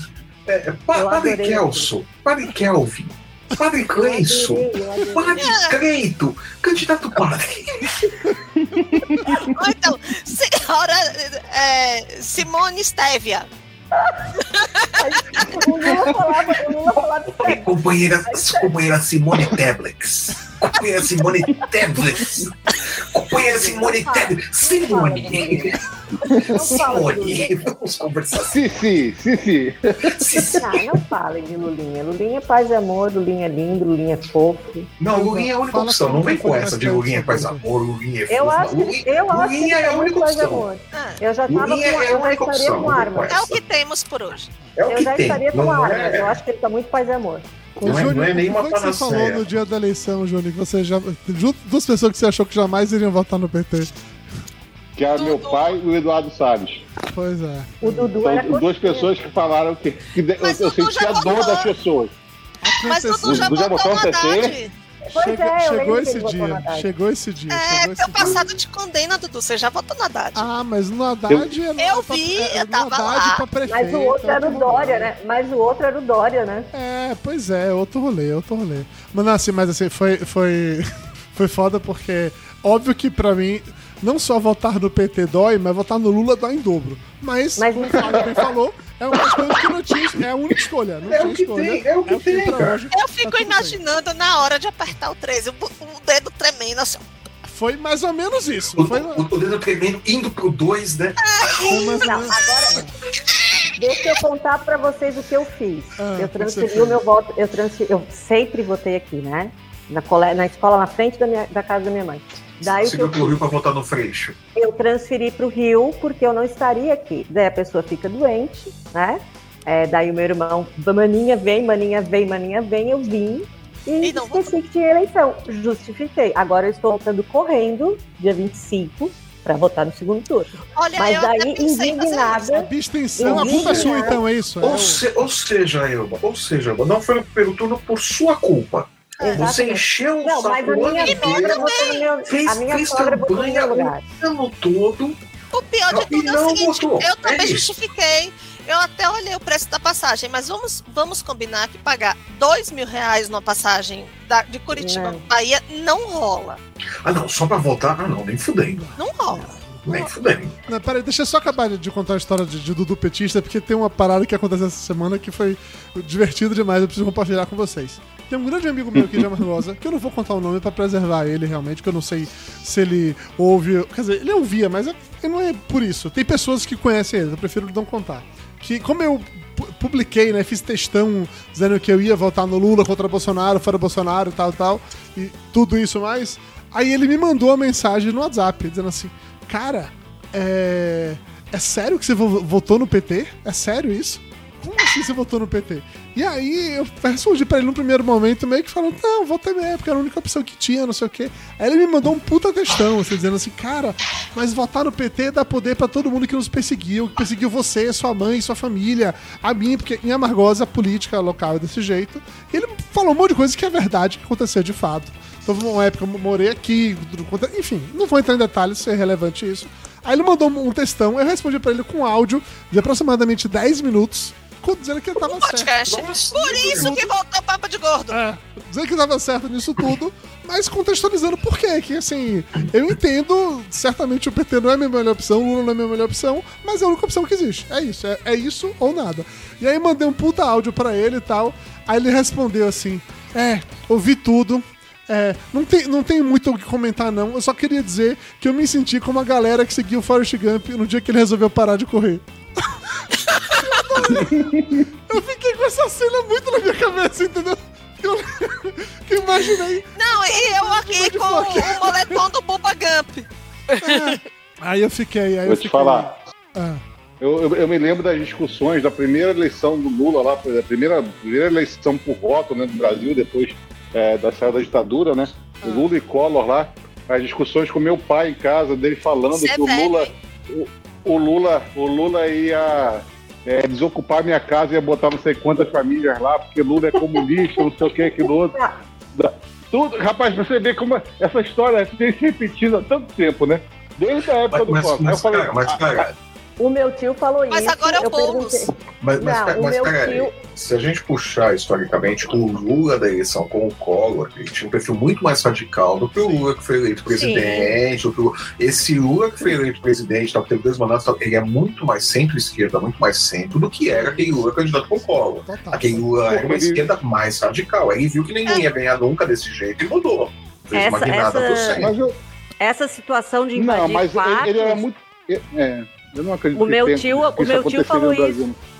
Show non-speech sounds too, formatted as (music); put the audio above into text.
É, é, pa- Eu Padre adorei. Kelso, Padre Kelvin, Padre Cleison, eu adorei. Padre Creito, candidato padre. Ou então, senhora é, Simone Stevia, O Lula falava, o Lula falava isso aí. Companheira, companheira Simone Teblex. Companheira Simone Teblex. Companheira Simone Teblex. Simone. Não fala de Lulinha. Simone. Vamos conversar. Sissi, Sissi. Ah, não falem de Lulinha. Lulinha é paz e amor, Lulinha é lindo, Lulinha é fofo. Não, Lulinha é a única Fala opção. com- Não vem com fala essa de bastante, Lulinha faz Lulinha. amor, Lulinha é Eu fofa. acho que, eu Lulinha, acho que Lulinha é a tem muito única paz e opção. amor. Eu já tava Lulinha é com, a eu já única estaria opção, com arma. rapaz. É o que temos por hoje. É o Eu que já tem. estaria Não com arma, mas eu é... acho que ele tá muito paz e amor. Ô, Não é- Júnior, não é nenhuma o que foi que você panaceia. falou no dia da eleição, Júnior? Que você já. ju- Duas pessoas que você achou que jamais iriam votar no PT. Que era meu pai e o Eduardo Salles. Pois é. O Dudu era São Então, duas coxinha. pessoas que falaram que, que de- eu, Mas eu Dudu senti já a dor votou. das pessoas. Mas Aconteceu. Dudu já Dudu já botou o botou um Haddad. Pois Chega- é, eu chegou lembro que esse ele votou no dia. Haddad. Chegou esse dia. chegou É, esse teu dia. passado te condena, Dudu. Você já votou no Haddad. Ah, mas no Haddad eu, era Eu pra- vi, era eu no tava Haddad lá. pra prefeito, Mas o outro era o outro Dória, rolê. né? Mas o outro era o Dória, né? É, pois é, outro rolê, outro rolê. Mas não, assim, mas assim, foi, foi, (laughs) foi foda porque, óbvio que pra mim, não só votar no PT dói, mas votar no Lula dói em dobro. Mas, Mas- como o Fábio bem falou, é uma escolha que não tinha, é a única escolha. Não É o tinha que escolha, tem, é o que tem, pra cara. hoje, Eu tá fico tudo imaginando na hora de apertar o 13, o, o dedo tremendo assim. bem. Foi mais ou menos isso. O, Foi, o, o dedo tremendo indo pro 2, né? foi mais ou Não, menos- agora deixa eu contar pra vocês o que eu fiz. Ah, você eu transferi fez. o meu voto, eu transferi, eu sempre votei aqui, né? Na, cole, na escola, na frente da, minha, da casa da minha mãe. Daí o que Seguiu eu, pro Rio pra votar no Freixo. eu transferi pro Rio porque eu não estaria aqui. Daí a pessoa fica doente, né? É, daí o meu irmão, maninha vem, maninha vem, maninha vem, eu vim. E, E não esqueci que tinha eleição. Justifiquei. Agora eu estou voltando correndo, dia 25, pra votar no segundo turno. Olha, Mas eu daí, até pensei em fazer isso. indignada, Abstenção, a culpa é Indignado. sua então, é isso? É Ou, o- se- ou seja, Elba, ou seja, Elba, não foi no primeiro turno por sua culpa. Você É, Exatamente. encheu o Não, saco mas a o ano minha sogra inteiro, botou no meu. fez, a minha fez sogra botou no campanha meu o lugar. ano todo. O pior de Não, e tudo é não o seguinte, votou. eu também É isso. justifiquei. Eu até olhei o preço da passagem, mas vamos, vamos combinar que pagar dois mil reais numa passagem da- de Curitiba Não. para Bahia não rola. Ah, não, só pra votar? Ah, não, nem fudendo. Não rola. Nem fudendo. Não, peraí, deixa eu só acabar de contar a história de, de Dudu Petista, porque tem uma parada que aconteceu essa semana que foi divertido demais, eu preciso compartilhar com vocês. Tem um grande amigo meu aqui de Amargosa, que eu não vou contar o nome pra preservar ele realmente, que eu não sei se ele ouve. Quer dizer, ele ouvia, mas é- não é por isso. Tem pessoas que conhecem ele, eu prefiro não contar. Que como eu pu- publiquei, né, fiz textão dizendo que eu ia votar no Lula contra Bolsonaro, fora Bolsonaro e tal, tal, e tudo isso mais. Aí ele me mandou uma mensagem no WhatsApp dizendo assim: Cara, é... é sério que você vo- votou no PT? É sério isso? Como assim você votou no PT? E aí eu respondi pra ele no primeiro momento, meio que falando, não, votei mesmo, porque era a única opção que tinha, não sei o quê. Aí ele me mandou um puta questão, assim, dizendo assim, cara, mas votar no PT dá poder pra todo mundo que nos perseguiu, que perseguiu você, sua mãe, sua família, a mim, porque em Amargosa a política local é desse jeito. E ele falou um monte de coisa que é verdade, que aconteceu de fato. Então, uma época eu morei aqui, tudo quanto é- enfim, não vou entrar em detalhes se é relevante isso. Aí ele mandou um textão, eu respondi pra ele com áudio de aproximadamente 10 minutos, com- dizendo que ele tava certo. Podcast. Por isso que voltou papo de gordo. É, dizer que tava certo nisso tudo, mas contextualizando por quê, que assim, eu entendo, certamente o PT não é a minha melhor opção, o Lula não é a minha melhor opção, mas é a única opção que existe. É isso, é, é isso ou nada. E aí mandei um puta áudio pra ele e tal, aí ele respondeu assim, é, ouvi tudo, é, não tem, não tem muito o que comentar não, eu só queria dizer que eu me senti como a galera que seguiu o Forrest Gump no dia que ele resolveu parar de correr. Eu fiquei com essa cena muito na minha cabeça, entendeu? Que eu, (laughs) que eu imaginei. Não, e eu Mas aqui de com por quê? o moletom do Bubba Gump. Aí eu fiquei, aí eu Vou te fiquei. falar. Ah, Eu, eu- eu me lembro das discussões da primeira eleição do Lula lá, da primeira, primeira eleição por voto né, do Brasil, depois é, da saída da ditadura, né? O Ah. Lula e Collor lá, as discussões com meu pai em casa, dele falando Você é que o velho, Lula, hein? o, o Lula, o Lula ia é, desocupar minha casa e ia botar não sei quantas famílias lá, porque Lula é comunista, não sei o que, aquilo outro. Da- Tudo, rapaz, pra você vê como essa história tem se repetido há tanto tempo, né? Desde a época Mas, do mas, Collor. Aí eu mas, falei, cara, mas, ah, cara, O meu tio falou Mas isso. agora é o eu Boulos. perguntei- Mas, mas, Não, pe- o mas meu peraí, tio. se a gente puxar historicamente o Lula da eleição com o Collor, ele tinha um perfil muito mais radical do que o Lula que foi eleito presidente. do que o- Esse Lula que foi eleito presidente, tal, que teve dois mandatos, tal, ele é muito mais centro-esquerda, muito mais centro do que era aquele Lula candidato com o Collor. Total. Aquele Lula era Porque uma ele- esquerda mais radical. Ele viu que ninguém ia ganhar nunca desse jeito e mudou. Fez uma Essa- guinada essa- pro centro. "Ah, Mas eu, Essa situação de invadir não, mas ele, ele era quartos- muito. É, eu não acredito O meu que tenha- tio- que o meu tio aconteceria falou no isso. Brasil.